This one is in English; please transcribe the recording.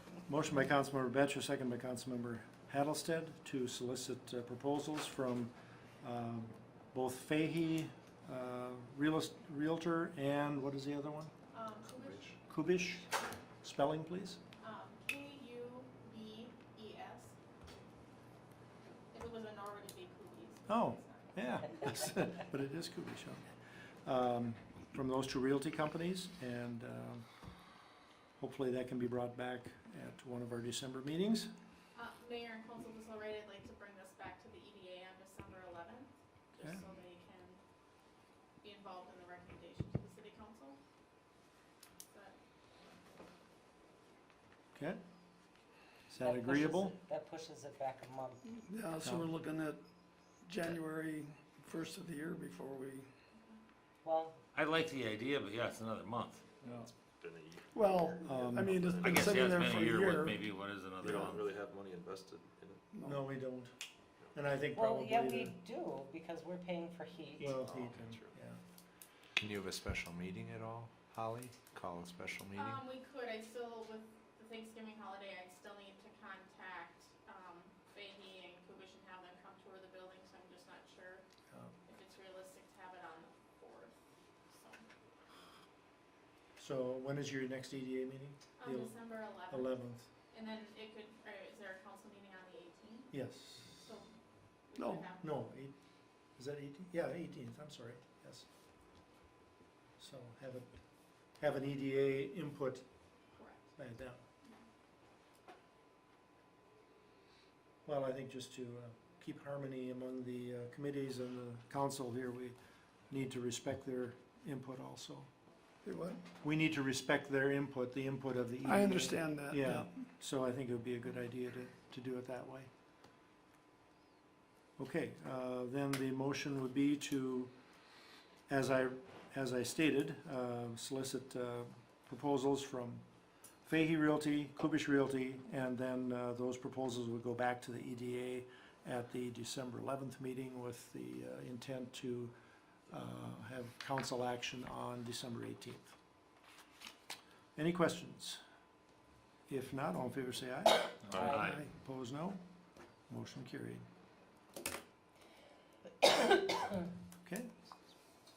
motion by Councilmember Batchor, second by Councilmember Hattlestead to solicit uh, proposals from, um, both Fahey, uh, realist, Realtor and what is the other one? Um, Kulish, Kubish, spelling please? um, K U B E S. If it was a Norwood, it'd be Kulish. Oh. Yeah, but it is Kubish, okay. Um, from those two realty companies, and, um, hopefully that can be brought back at one of our December meetings. Uh, Mayor and Council, just already, I'd like to bring this back to the EDA on December eleventh, Okay. just so they can be involved in the recommendation to the city council. But Okay? Is that agreeable? That pushes it back a month. Yeah, so we're looking at January first of the year before we, Well, I like the idea, but yeah, it's another month. Been a year. well, Um, I mean, it's I been guess, yeah, sitting it's there been for a a year, what, year. maybe what is They another don't month? really have money invested in it. No, we don't. And I think well, probably. yeah, the- we do, because we're paying for heat. Well, Oh, he okay, can, true. yeah. Can you have a special meeting at all, Holly? Call a special meeting? Um, we could, I still, with the Thanksgiving holiday, I still need to contact, um, Fahey and Kubish and have them come tour the building, so I'm just not sure Oh. if it's realistic to have it on the fourth, So so, when is your next EDA meeting? on The December eleventh. Eleventh, And then it could, or is there a council meeting on the eighteenth? yes. So. we No. could have- No, eight, is that eighteen? Yeah, eighteenth, I'm sorry, yes. So have it, have an EDA input Correct. by then. Well, I think just to uh, keep harmony among the uh, committees and the council here, we need to respect their input also. Hey, what? We need to respect their input, the input of the E EDA. I understand that, Yeah, yeah. so I think it would be a good idea to, to do it that way. Okay, uh, then the motion would be to, as I, as I stated, uh, solicit uh, proposals from Fahey Realty, Kubish Realty, and then uh, those proposals would go back to the EDA at the December eleventh meeting with the uh, intent to uh, have council action on December eighteenth. Any questions? If not, all in favor say aye. Aye. Opposed, no. Motion carried. Okay,